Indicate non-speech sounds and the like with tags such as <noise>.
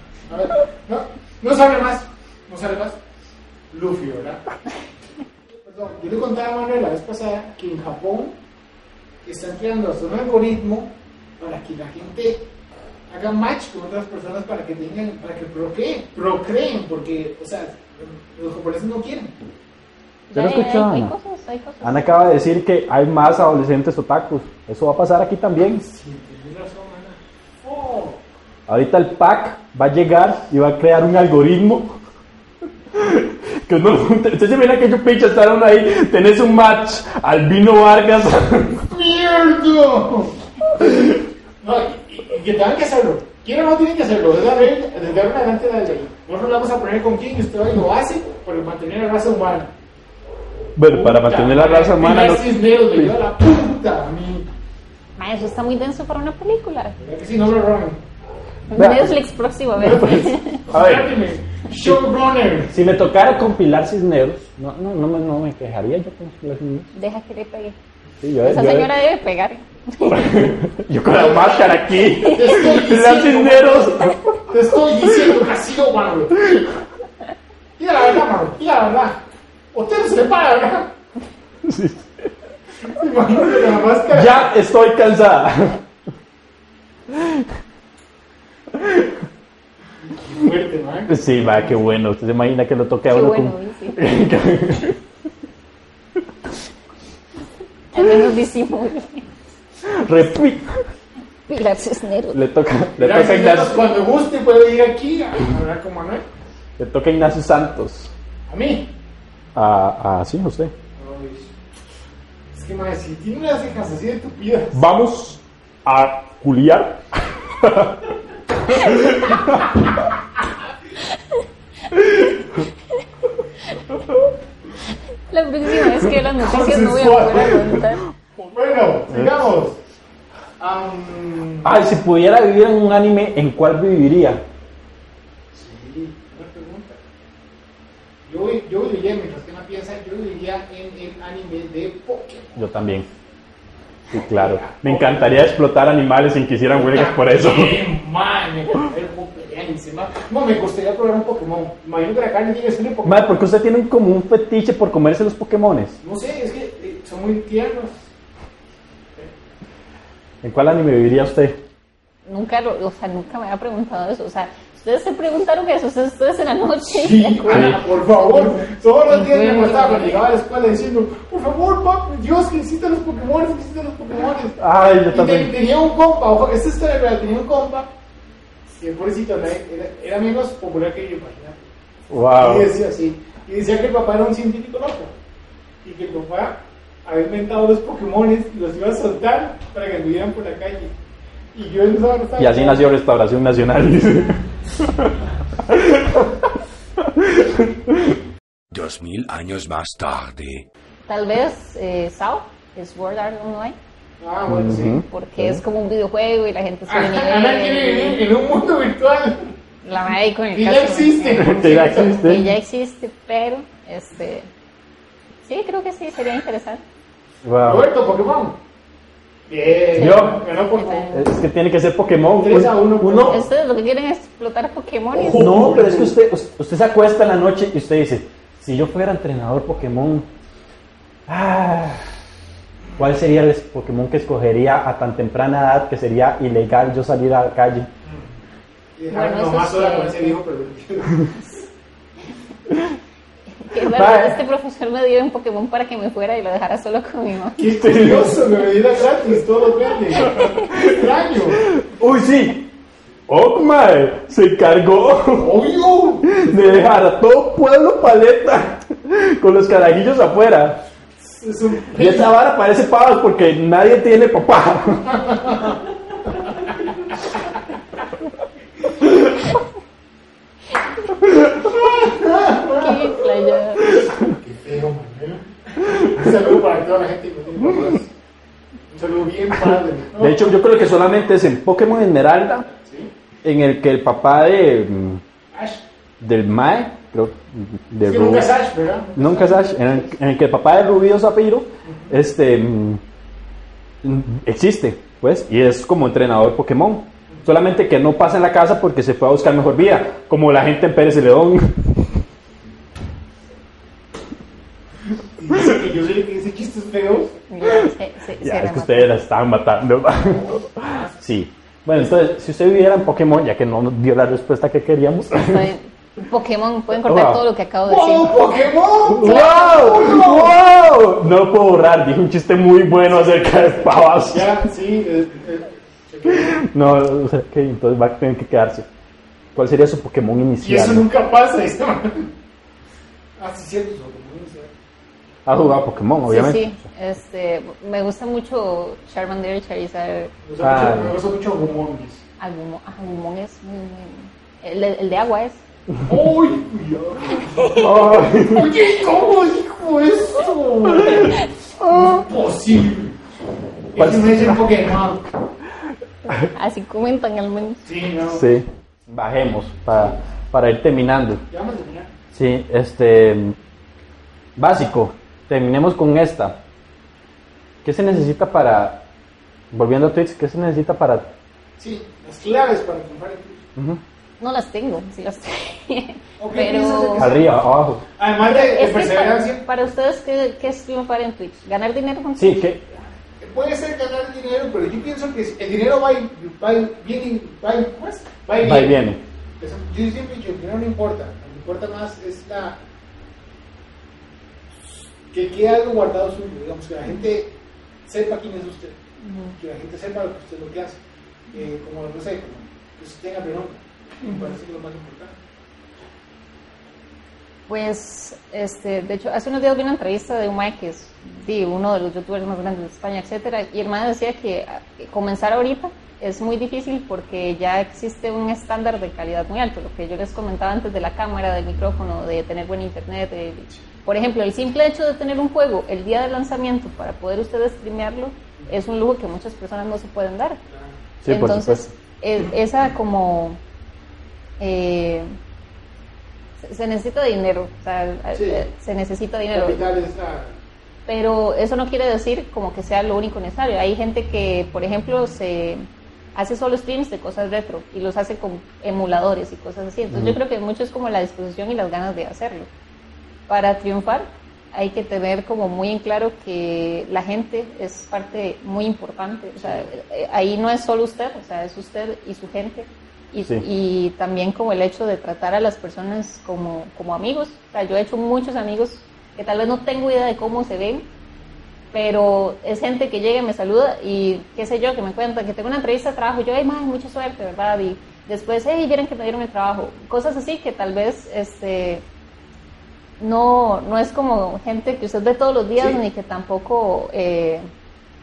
A ver, no, no sabe más. No sabe más. Luffy, ¿verdad? Perdón, yo le contaba a Manuel la vez pasada que en Japón están creando hasta un algoritmo para que la gente haga match con otras personas para que tengan, para que procreen, procreen, porque, o sea, los japoneses no quieren. Yo lo Ya, ya, escucho, hay, hay Ana. cosas, hay cosas. Ana acaba de decir que hay más adolescentes otakus. Eso va a pasar aquí también. Sí, tenés razón, Ana. Oh, Ahorita el pack va a llegar y va a crear un algoritmo. <laughs> Que uno, usted se mira que yo pinche estaron ahí, tenés un match, Albino Vargas. <laughs> ¡Mierdo! No, y, y- y que tengan que hacerlo. Quieren o no tienen que hacerlo. Es la regla, desde ahora en adelante la ley. Nosotros la vamos a poner con quién y usted hoy lo hace por mantener la raza humana. Bueno, para mantener la raza humana. No... no- Cisneros me dio la puta a mí. Ma, eso está muy denso para una película. ¿Verdad que sí? No lo roben. Vea. Pues. Netflix próximamente. A ver. Espérate, Showrunner. Si me tocara compilar Cisneros, no, no, no, me- no me quejaría yo con Compilar Cisneros. Deja que le pegue. Sí, yo, Esa yo- señora debe pegar. yo con la máscara <laughs> aquí. Te estoy Compilar diciendo, Cisneros. te estoy diciendo que ha sido malo. Diga la verdad, mano. Diga la verdad. Usted no se le para, ¿verdad? <laughs> Sí. Imagínate la máscara. Ya estoy cansada. <laughs> Fuerte, man. Sí, va, qué bueno. Usted se imagina que lo toque a Qué uno bueno, con- sí. <laughs> Al menos disimula. Repi- Pilar Cisneros. Le toca, le Mira, toca a si Ignacio. no, Cuando guste puede ir aquí a hablar con Manuel. Le toca a Ignacio Santos. A mí. A, a sí, a usted. Ay, Es que, madre, si tiene unas cejas así de tupidas. Vamos a culiar. La próxima vez que las noticias no voy a Consensuado. poder aguantar. pues Bueno, sigamos. Am, Eh. Ay, si pudiera vivir en un anime, ¿en cuál viviría? sí, una pregunta. Yo, voy- yo viviría, mientras que Ana piensa, yo viviría en el anime de Pokémon. Yo también. Sí, claro. Me encantaría explotar animales sin que hicieran huelgas por eso. Eh, man, me gustaría el Pokémon, encima. No, me gustaría probar un Pokémon. Imagino que la carne tiene que ser de Pokémon. <laughs> Madre, ¿por qué usted tiene como un fetiche por comerse los Pokémones? No sé, es que eh, son muy tiernos. ¿En cuál anime viviría usted? Nunca, lo- o sea, nunca me había preguntado eso. O sea, ustedes se preguntaron eso, ustedes, ustedes en la noche. Sí, Ana, <laughs> por favor. Todos los días me Bueno. acostaba cuando llegaba a la escuela diciendo, por favor, papá, Dios, que existen los Pokémon, que existen los Pokémon. Ay, Ah, yo Y te- también. tenía un compa, ojo, esta historia es real, tenía un compa, que pobrecito, ¿no? era, era menos popular que yo, imagínate. Wow. Y decía así, y decía que el papá era un científico loco, y que el papá había inventado los Pokémon y los iba a soltar para que anduvieran por la calle. Y yo en esa Ah, Y así nació Restauración Nacional. dice. 2000 años más tarde. <laughs> Tal vez eh, Sao, Sword Art Online, Ah, bueno, sí. porque es como un videojuego y la gente sube Ajá, Ana quiere nivel. vivir en un mundo virtual. La madre ahí con el Que ah, ya casco. existe. Que ya existe. Que <laughs> ya existe, pero este. Sí, creo que sí, sería interesante. Wow. Roberto, Pokémon. Bien. Yo. Ganó Pokémon. Es que tiene que ser Pokémon. Tres a uno. pues. uno Ustedes lo que quieren es explotar Pokémon. y- No, pero es que usted, usted se acuesta en la noche y usted dice, si yo fuera entrenador Pokémon, ah, ¿cuál sería el Pokémon que escogería a tan temprana edad que sería ilegal yo salir a la calle? Y Bueno, eso nomás sí. sola con ese viejo pervertido. Que la verdad, este profesor me dio un Pokémon para que me fuera y lo dejara solo con <laughs> mi mamá. Qué curioso, me venía gratis, todos los verdes. Extraño. Uy, sí. Ogmar se encargó Obvio. de dejar a todo pueblo paleta con los carajillos afuera. Es un Y esa vara parece pavos porque nadie tiene papá. Qué playa. Qué feo, Manuel. Un saludo para toda la gente que tiene papás. Un saludo bien padre. De hecho, yo creo que solamente es en Pokémon Esmeralda ¿Sí? en el que el papá de, mm, Ash. del Mae, creo, de Es que Ru- nunca es Ash, ¿verdad? Nunca es Ash, en el, en el que el papá de Rubio Zafiro este, mm, mm, existe, pues, y es como entrenador Pokémon. Solamente que no pasa en la casa porque se fue a buscar mejor vida, como la gente en Pérez de León. <laughs> Y dice que yo sé que ese chiste es feo. Mira, se- se- se Ya, es remata. que ustedes la estaban matando. <laughs> sí. Bueno, entonces, si usted viviera en Pokémon, ya que no nos dio la respuesta que queríamos. <laughs> Está bien. Pokémon, pueden cortar Wow. todo lo que acabo de decir. ¡Oh, Pokémon! ¡Wow! No lo puedo borrar, dije un chiste muy bueno acerca de pavas. Ya, sí. eh, eh, chequé. No, o sea, que entonces va a tener que quedarse. ¿Cuál sería su Pokémon Y eso inicial? nunca pasa. ¿eh? <laughs> Ah, sí, cierto. su Pokémon, sí. Ha jugado Ah, Pokémon, obviamente. Sí, sí. Este, me gusta mucho Charmander, Charizard, Me gusta Ah. mucho- Me gusta mucho Gomonguis. Agumon. Ah, Agumon es muy, muy- El, de- el de agua es. ¡Ay, cuidado! <laughs> Ay, Oye, ¿cómo dijo eso? Imposible. ¿Cuál Ese no es el Pokémon. Así comentan al menos. Sí, no. sí. Bajemos para, para ir terminando. Ya vamos a terminar. Sí, este. Básico. Terminemos con esta. ¿Qué se necesita para. Volviendo a Twitch, ¿qué se necesita para.? Sí, las claves para comprar el curso. Ujú, No las tengo, sí las tengo. Ok, Pero. entonces, Arriba, abajo. Además de, de Es que para, perseverancia, para ustedes, ¿qué, qué es triunfar en Twitch? ¿Ganar dinero con Sí, Twitch? que. puede ser ganar dinero, pero yo pienso que el dinero va y, va y viene, y- va y, ¿cómo es? Va y Va y viene. viene. Pues, Yo siempre he dicho, el dinero no importa. Lo que importa más es la... Que quede algo guardado suyo. Digamos, que la gente sepa quién es usted. Que la gente sepa lo que usted lo que hace. Eh, como, no sé, como pues, que usted tenga renombre. Me parece que es lo más importante. Pues, este, de hecho, hace unos días vi una entrevista de un mae que es sí, uno de los youtubers más grandes de España, etcétera, y el mae decía que ah, que comenzar ahorita es muy difícil porque ya existe un estándar de calidad muy alto, lo que yo les comentaba antes de la cámara, del micrófono, de tener buen internet. de- por ejemplo, el simple hecho de tener un juego el día de lanzamiento para poder ustedes streamearlo es un lujo que muchas personas no se pueden dar. Sí, por Entonces, supuesto. e- esa como... eh, se- se necesita dinero, o sea, Sí. eh, se necesita dinero, Capital es la... pero eso no quiere decir como que sea lo único necesario. Hay gente que, por ejemplo, se hace solo streams de cosas retro y los hace con emuladores y cosas así. Entonces yo creo que mucho es como la disposición y las ganas de hacerlo. Para triunfar hay que tener como muy en claro que la gente es parte muy importante. O sea, eh, ahí no es solo usted, o sea, es usted y su gente. Y, Sí. y también como el hecho de tratar a las personas como, como amigos. O sea, yo he hecho muchos amigos que tal vez no tengo idea de cómo se ven, pero es gente que llega y me saluda y qué sé yo, que me cuenta que tengo una entrevista de trabajo, yo, ay, madre, mucha suerte, ¿verdad? Y después, hey, vieron que me dieron el trabajo. Cosas así que tal vez, este, no, no es como gente que usted ve todos los días Sí. ni que tampoco eh,